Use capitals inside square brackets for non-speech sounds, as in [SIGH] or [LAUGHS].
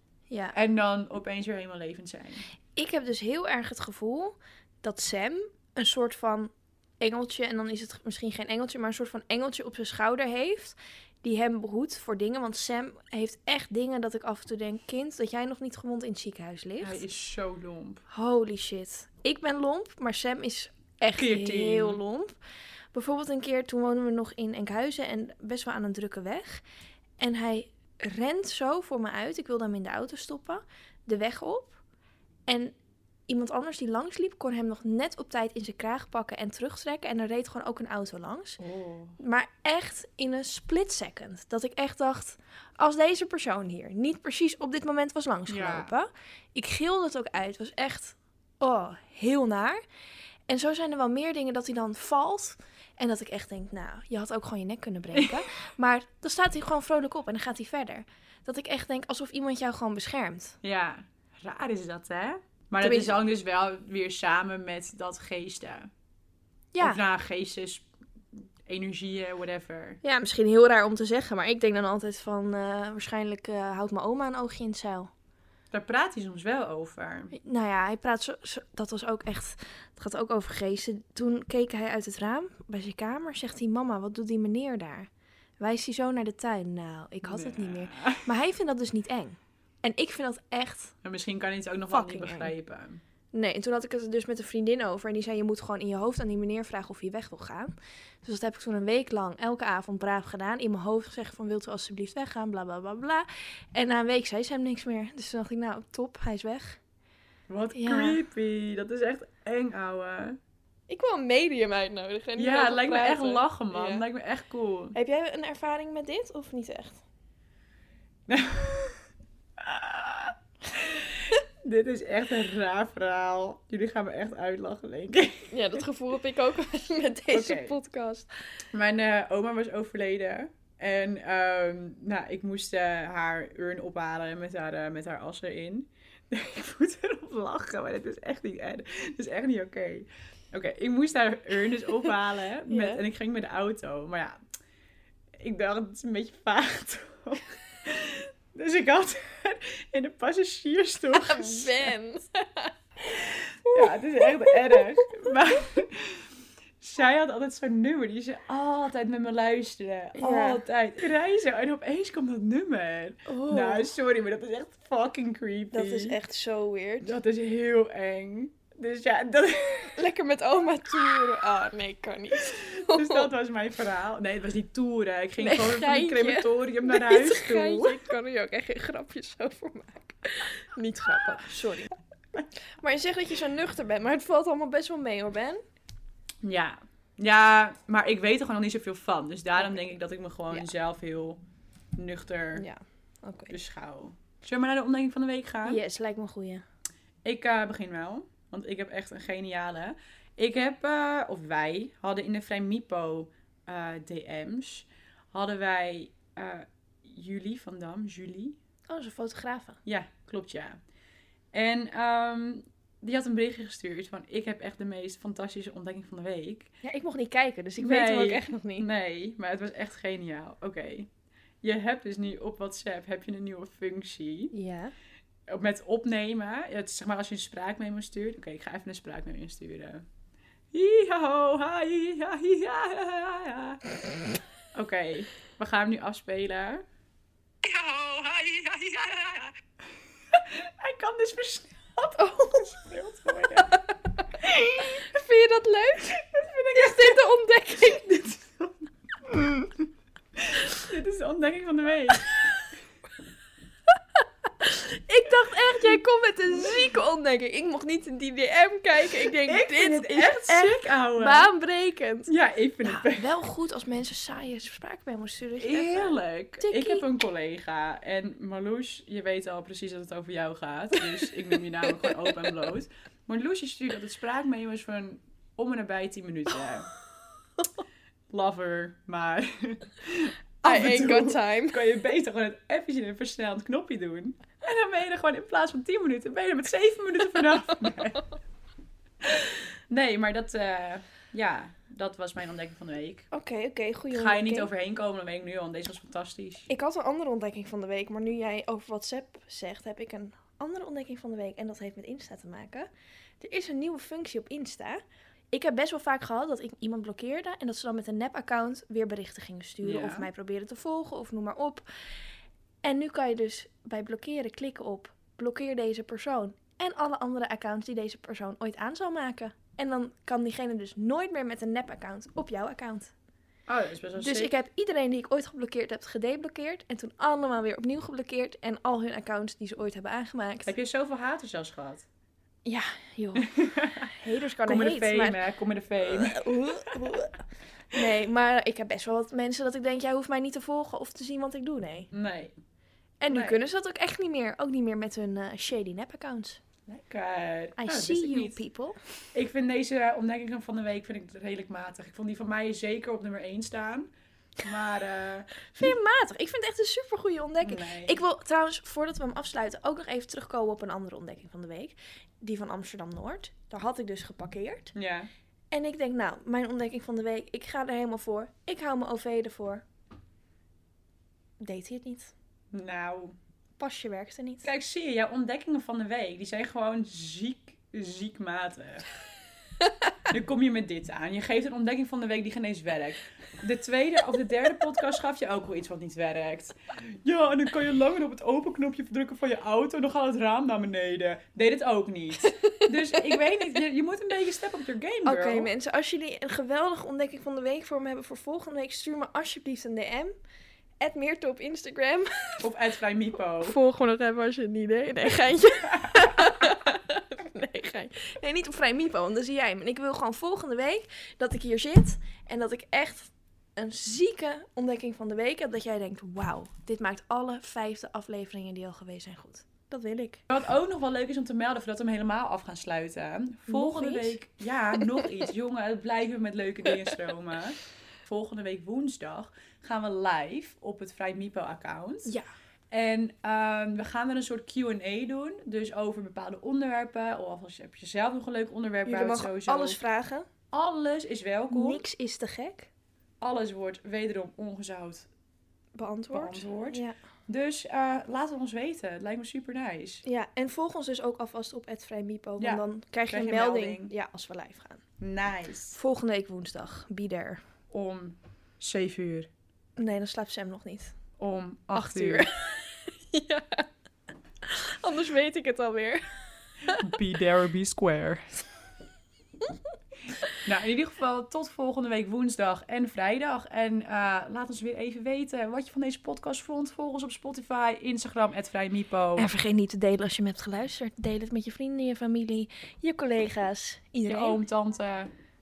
Ja. En dan opeens weer helemaal levend zijn. Ik heb dus heel erg het gevoel dat Sam een soort van engeltje, en dan is het misschien geen engeltje, maar een soort van engeltje op zijn schouder heeft. Die hem behoedt voor dingen. Want Sam heeft echt dingen dat ik af en toe denk: kind, dat jij nog niet gewond in het ziekenhuis Hij ligt. is zo domp. Holy shit. Ik ben lomp, maar Sam is echt Veertien. heel lomp. Bijvoorbeeld een keer, toen woonden we nog in Enkhuizen en best wel aan een drukke weg. En hij rent zo voor me uit. Ik wilde hem in de auto stoppen, de weg op. En iemand anders die langs liep, kon hem nog net op tijd in zijn kraag pakken en terugtrekken. En er reed gewoon ook een auto langs. Oh. Maar echt in een split second. Dat ik echt dacht, als deze persoon hier niet precies op dit moment was langsgelopen. Ik gilde het ook uit. Het was echt, oh, heel naar. En zo zijn er wel meer dingen dat hij dan valt. En dat ik echt denk, nou, je had ook gewoon je nek kunnen [LAUGHS] breken. maar dan staat hij gewoon vrolijk op en dan gaat hij verder. Dat ik echt denk, alsof iemand jou gewoon beschermt. Ja, raar is dat, hè? Maar dat is Tenminste- dan dus wel weer samen met dat geesten. Ja. Of na geestes, energieën, whatever. Ja, misschien heel raar om te zeggen, maar ik denk dan altijd van... eh, waarschijnlijk eh, houdt mijn oma een oogje in het zeil. Daar praat hij soms wel over. Nou ja, hij praat zo, zo- dat was ook echt, het gaat ook over geesten. Toen keek hij uit het raam bij zijn kamer, zegt hij, mama, wat doet die meneer daar? Wijst hij zo naar de tuin? Nou, ik had het niet meer. Ja. Maar hij vindt dat dus niet eng. En ik vind dat echt, En misschien kan hij het ook nog wel niet Fucking eng. begrijpen. nee. En toen had ik het er dus met een vriendin over en die zei, je moet gewoon in je hoofd aan die meneer vragen of hij weg wil gaan. Dus dat heb ik toen een week lang elke avond braaf gedaan. In mijn hoofd gezegd van, wilt u alsjeblieft weggaan, bla bla bla bla. En na een week zei ze hem niks meer. Dus toen dacht ik, nou, top, hij is weg. Wat Ja. creepy. Dat is echt eng, ouwe. Ik wil een medium uitnodigen. en Ja, hierover het lijkt me praten. echt lachen, man. Ja. Lijkt me echt [LAUGHS] cool. [LAUGHS] Heb jij een ervaring met dit of niet echt? Dit is echt een raar verhaal. Jullie gaan me echt uitlachen, denk ik. Ja, dat gevoel heb ik ook [LAUGHS] met deze Oké. podcast. [LAUGHS] Mijn eh, oma was overleden. En ehm, nou, ik moest eh, haar urn ophalen met haar, eh, met haar as erin. [LAUGHS] ik moet erop lachen, maar dit is echt niet, eh, dit is echt niet oké. Oké, ik moest haar urn dus ophalen. met, En ik ging met de auto. Maar ja, ik dacht, het is een beetje vaag toch? [LAUGHS] dus ik had haar in de passagiersstoel gezet. Ben. Ja, het is echt erg. Maar [LAUGHS] zij had altijd zo'n nummer die ze altijd met me luisterde. Ja. Altijd. Reizen. En opeens komt dat nummer. Oh. Nou, sorry, maar dat is echt fucking creepy. dat is echt zo weird. [LAUGHS] Dat is heel eng. Dus ja, [LAUGHS] dat, Lekker met oma toeren. Ah, nee, kan niet. dus dat was mijn verhaal. Nee, het was niet toeren. Ik ging Nee, gewoon van het geintje. crematorium naar huis toe. Ik kan er ook echt geen grapjes over maken. Niet grappig, sorry. Maar je zegt dat je zo nuchter bent, maar het valt allemaal best wel mee hoor, Ben. Ja. ja, maar ik weet er gewoon nog niet zoveel van. Dus daarom denk ik dat ik me gewoon Ja. zelf heel nuchter Ja, oké. beschouw. Zullen we maar naar de omdenking van de week gaan? Yes, lijkt me een goeie. Ik eh, begin wel, want ik heb echt een geniale. Ik heb, eh, of wij, hadden in de Vrijmipo eh, DM's, hadden wij eh, Julie van Dam, Julie, Oh, ze fotografen. Ja, klopt ja. En ehm, die had een berichtje gestuurd van ik heb echt de meest fantastische ontdekking van de week. Ja, ik mocht niet kijken, dus ik weet Nee. hem ook echt nog niet. Nee, maar het was echt geniaal. Oké. Je hebt dus nu op WhatsApp heb je een nieuwe functie. Ja. Met opnemen. Het is zeg maar als je een spraakmemo stuurt. Oké, ik ga even een spraakmemo insturen. Hi-ho, hi, ha, hi, ha, ha, ha. Oké, we gaan hem nu afspelen. [LAUGHS] Hij kan dus versneld Oh, afgespeeld worden. [LAUGHS] [LAUGHS] Vind je dat leuk? Is dit de ontdekking? [LAUGHS] Dit is de ontdekking van de week. ik dacht echt, jij komt met een zieke ontdekking. Ik mocht niet in die DM kijken. Ik denk, Ik dit vind het is echt, Nou, echt sick, ouwe. baanbrekend. Ja, ik vind het Ja, wel goed als mensen saaie spraakmemo's sturen. dat je echt- Heerlijk. tikkie. Ik heb een collega en Marloes, je weet al precies dat het over jou gaat. Dus ik neem je namelijk gewoon open en bloot. Marloes, je stuurt altijd spraakmemo's van om en nabij 10 minuten. Lover, maar af en I ain't toe got time. kan je beter gewoon het even in een versneld knopje doen. En dan ben je er gewoon in plaats van 10 minuten, ben je er met 7 minuten vanaf. Nee. Nee, maar dat, eh, ja, dat was mijn ontdekking van de week. Oké, oké, goeie Ga je niet ontdekking. overheen komen, dat weet ik nu al. want Deze was fantastisch. Ik had een andere ontdekking van de week, maar nu jij over WhatsApp zegt, heb ik een andere ontdekking van de week. En dat heeft met Insta te maken. Er is een nieuwe functie op Insta. Ik heb best wel vaak gehad dat ik iemand blokkeerde en dat ze dan met een nep-account weer berichten gingen sturen Ja. of mij proberen te volgen of noem maar op. En nu kan je dus bij blokkeren klikken op blokkeer deze persoon en alle andere accounts die deze persoon ooit aan zal maken. En dan kan diegene dus nooit meer met een nep-account op jouw account. Oh, dat is best wel Dus ik heb iedereen die ik ooit geblokkeerd heb, gedeblokkeerd. En toen allemaal weer opnieuw geblokkeerd. En al hun accounts die ze ooit hebben aangemaakt. Heb je zoveel haters zelfs gehad? Ja, joh. [LAUGHS] Haters kan Kom er in de heet. fame, Maar... Eh. hè. Kom in de fame. Nee, maar ik heb best wel wat mensen dat ik denk... jij hoeft mij niet te volgen of te zien wat ik doe, nee. Nee. En nu Nee. kunnen ze dat ook echt niet meer. Ook niet meer met hun eh, shady nep-accounts. Lekker. I Nou, dat wist see ik you, niet. people. [LAUGHS] Ik vind deze ontdekkingen van de week vind ik redelijk matig. Ik vond die van mij zeker op nummer 1 staan. Maar, eh, Vind je het matig? Ik vind het echt een supergoeie ontdekking. nee. Ik wil trouwens, voordat we hem afsluiten, ook nog even terugkomen op een andere ontdekking van de week. Die van Amsterdam-Noord. Daar had ik dus geparkeerd. Ja. En ik denk, nou, mijn ontdekking van de week, ik ga er helemaal voor. Ik hou mijn OV ervoor. Deed hij het niet. Nou. Pasje werkte niet. Kijk, zie je, jouw ontdekkingen van de week, die zijn gewoon ziek, ziek matig. Nu kom je met dit aan. Je geeft een ontdekking van de week die geen eens werkt. De tweede of de derde podcast gaf je ook wel iets wat niet werkt. Ja, en dan kan je langer op het openknopje drukken van je auto en dan gaat het raam naar beneden. Deed het ook niet. Dus ik weet niet, je, je moet een beetje step op your game, Oké girl. mensen, als jullie een geweldige ontdekking van de week voor me hebben voor volgende week, stuur me alsjeblieft een DM. Add Meerte op Instagram. Of at Vrij Mipo. Volg me nog even als je het niet deed. Nee, [LAUGHS] geintje. nee, geintje. Nee, niet op Vrij Mipo, want dan zie jij hem. En ik wil gewoon volgende week dat ik hier zit en dat ik echt een zieke ontdekking van de week heb. Dat jij denkt, wauw, dit maakt alle vijfde afleveringen die al geweest zijn goed. Dat wil ik. Wat ook nog wel leuk is om te melden voordat we hem helemaal af gaan sluiten. Volgende iets? week. Ja, nog [LAUGHS] iets. Jongen, het blijven met leuke dingen stromen. Volgende week woensdag gaan we live op het Vrij Mipo-account. Ja. En ehm, we gaan er een soort QA doen. Dus over bepaalde onderwerpen. Of als je, heb je zelf nog een leuk onderwerp Jullie waar we het mogen sowieso. alles vragen. alles is welkom. Niks is te gek. Alles wordt wederom ongezout Beantwoord. beantwoord. Ja. Dus eh, laat het ons weten. Het lijkt me super nice. ja, en volg ons dus ook alvast op het Vrij Mipo. Want Ja, dan krijg je een melding, Ja, als we live gaan. Nice. Volgende week woensdag. Be there. Om 7 uur. Nee, dan slaapt Sam nog niet. om [LAUGHS] [LAUGHS] Acht uur. ja. Anders weet ik het alweer. Be there, be square. nou, in ieder geval tot volgende week woensdag en vrijdag. En eh, laat ons weer even weten wat je van deze podcast vond. Volg ons op Spotify, Instagram, @vrijmipo. En vergeet niet te delen als je hem hebt geluisterd. Deel het met je vrienden, je familie, je collega's, Je iedereen. oom, tante.